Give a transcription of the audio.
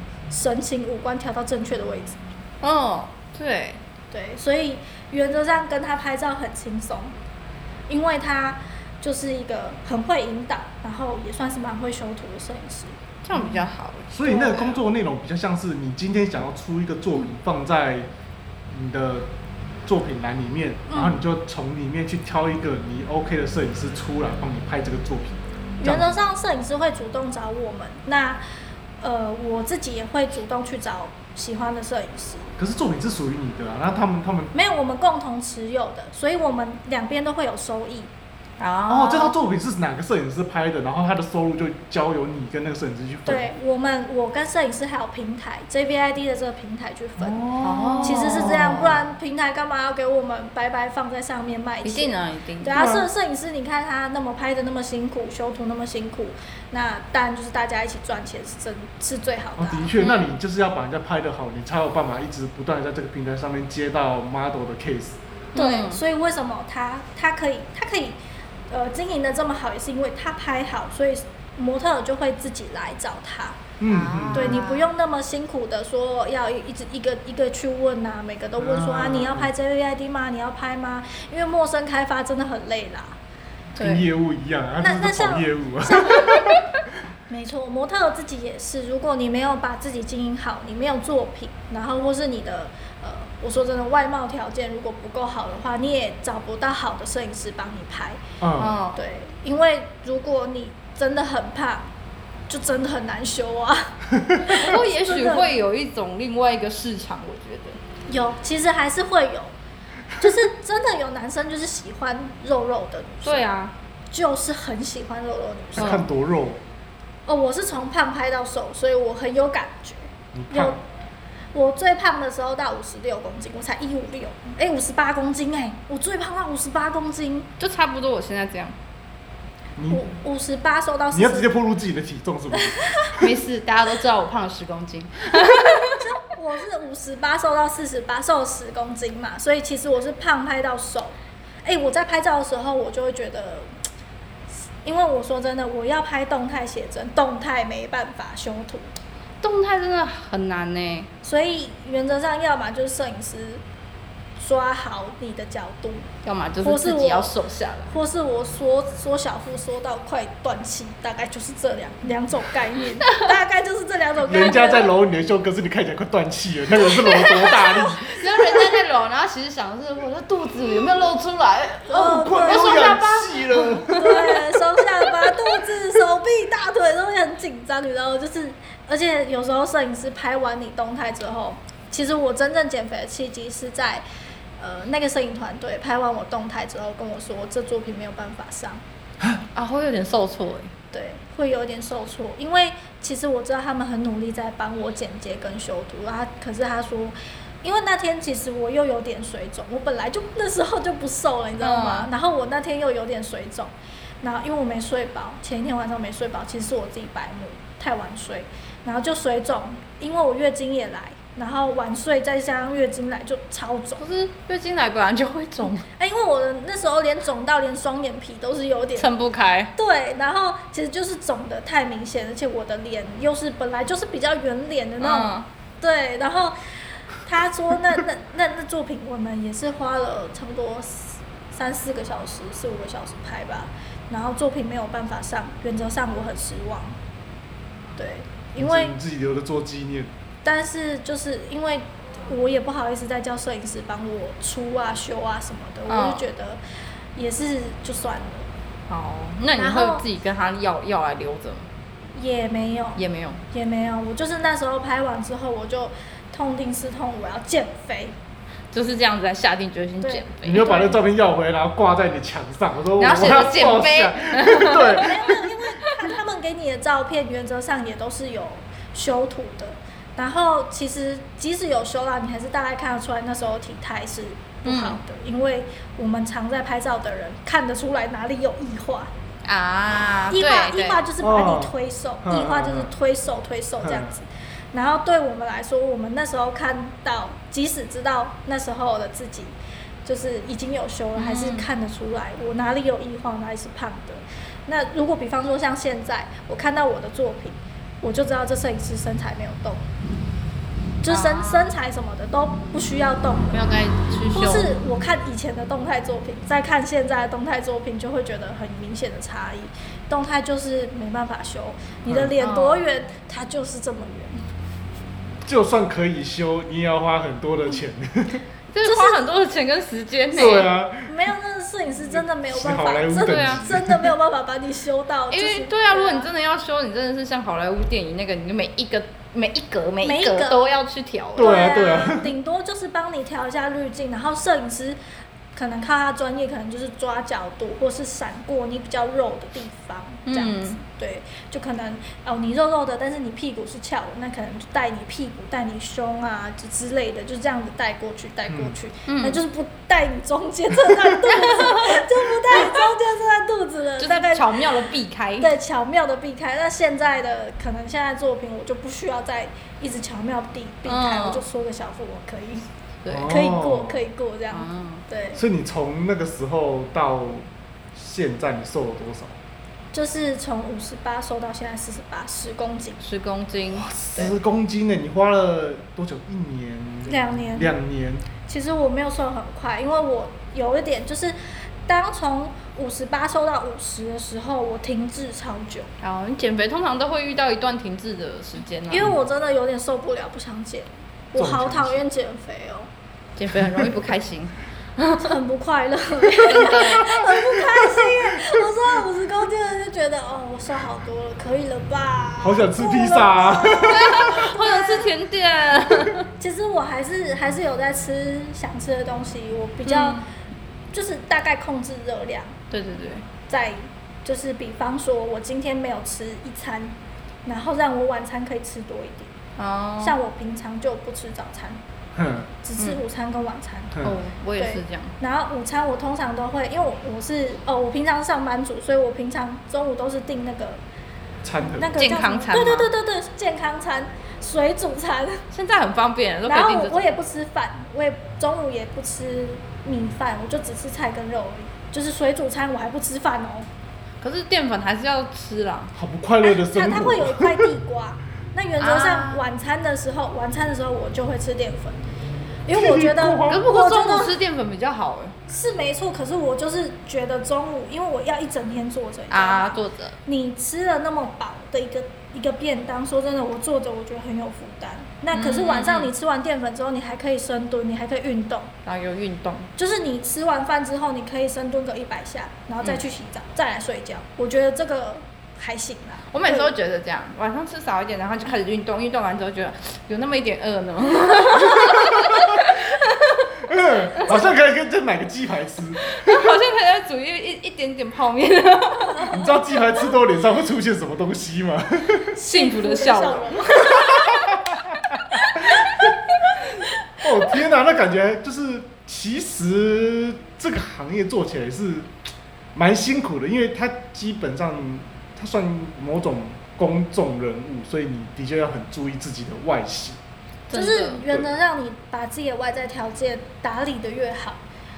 神情五官调到正确的位置。哦，对，对，所以原则上跟他拍照很轻松，因为他就是一个很会引导，然后也算是蛮会修图的摄影师。这样比较好。所以那个工作内容比较像是你今天想要出一个作品放在你的作品栏里面，嗯然后你就从里面去挑一个你 OK 的摄影师出来帮你拍这个作品。这原样则子上，摄影师会主动找我们，那呃，我自己也会主动去找喜欢的摄影师。可是作品是属于你的啊，那他们他们没有我们共同持有的，所以我们两边都会有收益。哦哦，这套作品是哪个摄影师拍的，然后他的收入就交由你跟那个摄影师去分。对我们，我跟摄影师还有平台 JVID 的这个平台去分，哦，其实是这样，不然平台干嘛要给我们白白放在上面卖一钱？定啊，一定。对啊，对啊摄摄影师，你看他那么拍的那么辛苦，修图那么辛苦，那当然就是大家一起赚钱是真是最好的哦，啊、的确，那你就是要把人家拍得好，你才有办法一直不断地在这个平台上面接到 model 的 case。对，嗯所以为什么他他可以他可以呃经营的这么好，也是因为他拍好，所以模特儿就会自己来找他。嗯，啊嗯对你不用那么辛苦的说要一直一个一个去问啊，每个都问说啊啊你要拍 JVID 吗？你要拍吗？因为陌生开发真的很累啦。跟业务一样啊，那就是那跑像业务啊。没错，模特儿自己也是，如果你没有把自己经营好，你没有作品，然后或是你的呃，我说真的，外貌条件如果不够好的话，你也找不到好的摄影师帮你拍。嗯，哦，对，因为如果你真的很胖，就真的很难修 啊。不过也许会有一种另外一个市 场，我觉得。有，其实还是会有，就是真的有男生就是喜欢肉肉的女生，对啊，就是很喜欢肉肉的女生。那看多肉，哦，我是从胖拍到瘦，所以我很有感觉。你有胖，我最胖的时候到五十六公斤，我才一五六，哎，五十八公斤哎、我最胖到五十八公斤，就差不多我现在这样， 你五五十八瘦到嗯你要直接40暴露自己的体重是不是？没事，大家都知道我胖了十公斤。我是五十八瘦到四十八，瘦了十公斤嘛，所以其实我是胖拍到瘦。哎、我在拍照的时候，我就会觉得，因为我说真的，我要拍动态写真，动态没办法修图，动态真的很难呢，所以原则上要么就是摄影师抓好你的角度，要么就或是是自我己要瘦下来。或是我缩缩小腹缩到快断气，大概就是这两两种概念， 大概就是这两种概念。人家在揉你的袖，可是你看起来快断气了，那个人是揉多大力？然后人家在揉，然后其实想的是我的肚子有没有露出来？哦，对快我有说下氧巴气了。对，手下巴、肚子、手臂、大腿都会很紧张，你知道吗？就是，而且有时候摄影师拍完你动态之后，其实我真正减肥的契机是在，呃，那个摄影团队拍完我动态之后跟我说，这作品没有办法上， 啊，会有点受挫哎。对，会有点受挫，因为其实我知道他们很努力在帮我剪接跟修图啊，可是他说。因为那天其实我又有点水肿，我本来就那时候就不瘦了，你知道吗？然后我那天又有点水肿，然后因为我没睡饱，前一天晚上没睡饱，其实是我自己白目，太晚睡，然后就水肿，因为我月经也来，然后晚睡再加上月经来就超肿，可是月经来本来就会肿，哎，因为我的那时候连肿到连双眼皮都是有点撑不开。对，然后其实就是肿的太明显，而且我的脸又是本来就是比较圆脸的那种，嗯，对，然后他说那 那那那作品我们也是花了差不多四三四个小时、四五个小时拍吧，然后作品没有办法上，原则上我很失望，对，因为你自己留着做纪念。但是就是因为我也不好意思再叫摄影师帮我出啊、修啊什么的，我嗯就觉得也是就算了，好，那你然后会自己跟他要要来留着吗？也没有，也没有。也没有，我就是那时候拍完之后，我就痛定思痛，我要减肥。 就是这样子来下定决心对减肥。你要把那照片要回来，然后挂在你的墙上。我说我然后写着要减瘦肥下。 对，没有，因为他他们给你的照片原则上也都是有修图的，然后其实即使有修啦，你还是大概看得出来那时候体态是不好的，因为我们常在拍照的人看得出来哪里有异化，啊，异化对异对，化就是把哦你推瘦，嗯异化就是嗯嗯推瘦推瘦这样子。然后对我们来说，我们那时候看到，即使知道那时候的自己就是已经有修了，还是嗯看得出来我哪里有异化，哪里是胖的。那如果比方说像现在，我看到我的作品，我就知道这摄影师身材没有动，就身、啊身材什么的都不需要动不要该去或修。是我看以前的动态作品，再看现在的动态作品，就会觉得很明显的差异。动态就是没办法修，你的脸多圆，它就是这么圆。就算可以修，你也要花很多的钱。就是花很多的钱跟时间呢。对啊，没有那个摄影师真的没有办好法，莱坞真等对的啊级，真的没有办法把你修到。因就是为对啊，如果你真的要修，你真的是像好莱坞电影那个，你就每一个每一格每每一一格格都要去调。对啊对对啊啊，顶多就是帮你调一下滤镜，然后摄影师可能靠他专业，可能就是抓角度或是闪过你比较肉的地方，这样子。嗯对，就可能哦，你肉肉的，但是你屁股是翘的，那可能就带你屁股、带你胸啊之之类的，就这样子带过去，带过去，嗯那就是不带你中间这段肚子，就 不带你中间这段肚子了，就大概是巧妙的避开。对，巧妙的避开。那现在的可能现在作品，我就不需要再一直巧妙地避开，嗯我就说个小腹，我可以，对哦可以过，可以过这样。啊，对，所以你从那个时候到现在，你瘦了多少？就是从五十八瘦到现在四十八，十公斤，十公斤，十公斤呢？欸你花了多久？一年？两年。两年？其实我没有瘦很快，因为我有一点就是，当从五十八瘦到五十的时候，我停滞超久，好，你减肥通常都会遇到一段停滞的时间啊啦，因为我真的有点受不了，不想减。我好讨厌减肥哦，减肥很容易不开心。 很不 快乐。真的，很不开心耶。我瘦了五十公斤了，就觉得哦，我瘦好多了，可以了吧？好想吃披萨啊够了吧好想吃甜点。其实我还是还是有在吃想吃的东西，我比较、嗯就是大概控制热量，对对对，在就是比方说我今天没有吃一餐，然后让我晚餐可以吃多一点。哦，像我平常就不吃早餐，哼只吃午餐跟晚餐。哼哦，我也是对这样。然后午餐我通常都会，因为我我是哦，我平常上班族，所以我平常中午都是订那个餐的。那个健叫什么康餐对对吗对对对，健康餐、水煮餐。现在很方便，都可然以后定我制我。也不吃饭，我也中午也不吃米饭，我就只吃菜跟肉而已。就是水煮餐我还不吃饭哦，可是淀粉还是要吃啦。好不快乐的它生它会有 活。一块地 瓜。那原则啊上晚餐的时候，晚餐的时候我就会吃淀粉，因为我觉得可可是不我 过觉中午得吃淀粉比较好欸是没错，可是我就是觉得中午，因为我要一整天坐着你知哎。道吗啊，坐着。你吃了那么饱的一个一个便当，说真的，我坐着我觉得很有负担。那可是晚上你吃完淀粉之后，你还可以深蹲，你还可以运动，然后有运动，就是你吃完饭之后，你可以深蹲个一百下，然后再去洗澡，再来睡觉。我觉得这个还行啦。我每次都对觉得这样，晚上吃少一点，然后就开始运动，运动完之后觉得有那么一点饿呢。 嗯，好像可以跟再买个鸡排吃。你好像可以再煮一一一点点泡面，知道鸡排吃多脸上会出现什么东西吗？ 幸福的笑容。容。哦天哪、那感觉就是，其实这个行业做起来是蛮辛苦的，因为它基本上它算某种公众人物，所以你的确要很注意自己的外形。就真是的原则上，你把自己的外在条件打理的越好，